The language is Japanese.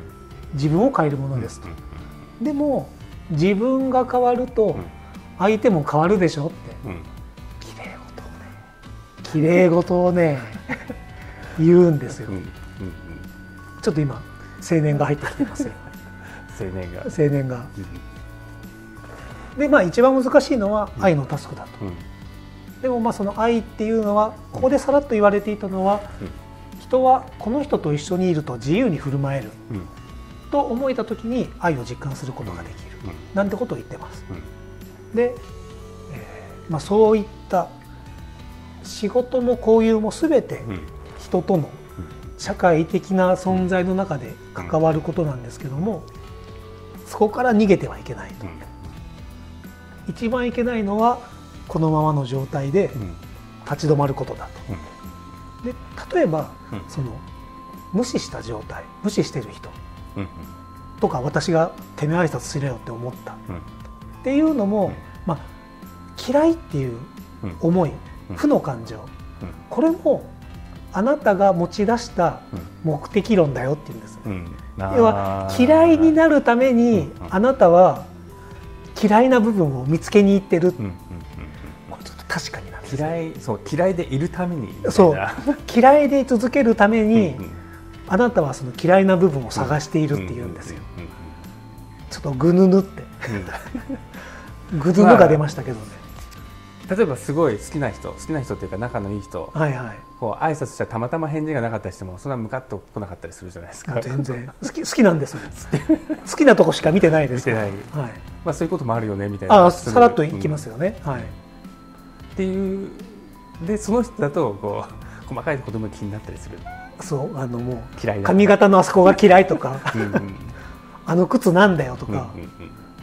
自分を変えるものですと。でも自分が変わると相手も変わるでしょって。綺麗事をね。綺麗事をね言うんですよちょっと今青年が入ってきてますよ。青年が。青年が。でまあ一番難しいのは愛のタスクだと。でもまあその愛っていうのはここでさらっと言われていたのは人はこの人と一緒にいると自由に振る舞える。と思えた時に愛を実感することができる。なんてことを言ってます。で、えーまあ、そういった仕事も交友も全て人との社会的な存在の中で関わることなんですけどもそこから逃げてはいけないと。一番いけないのはこのままの状態で立ち止まることだと。で例えばその無視した状態無視してる人とか私が「てめえ挨拶しろよ」って思った。っていうのも、まあ、嫌いっていう思い負の感情。これもあなたが持ち出した目的論だよって言うんです。要は嫌いになるためにあなたは嫌いな部分を見つけに行ってる、これちょっと確かになんです。嫌いそう嫌いでいるために。そう。嫌いで続けるために、あなたはその嫌いな部分を探しているって言うんですよ。ちょっとぐぬぬって。ぐぬぬが出ましたけどね。例えばすごい好きな人好きな人っていうか仲のいい人はいはい。こう挨拶したらたまたま返事がなかったりしてもそんなムカッと来なかったりするじゃないですか。全然好き好きなんですよ。好きなとこしか見てないです。見てないはい。まあそういうこともあるよねみたいな。ああさらっといきますよね。はい。っていうでその人だとこう細かいことも気になったりするそうあのもう嫌いだ髪型のあそこが嫌いとかうんうん あの靴なんだよとうんうんか、うん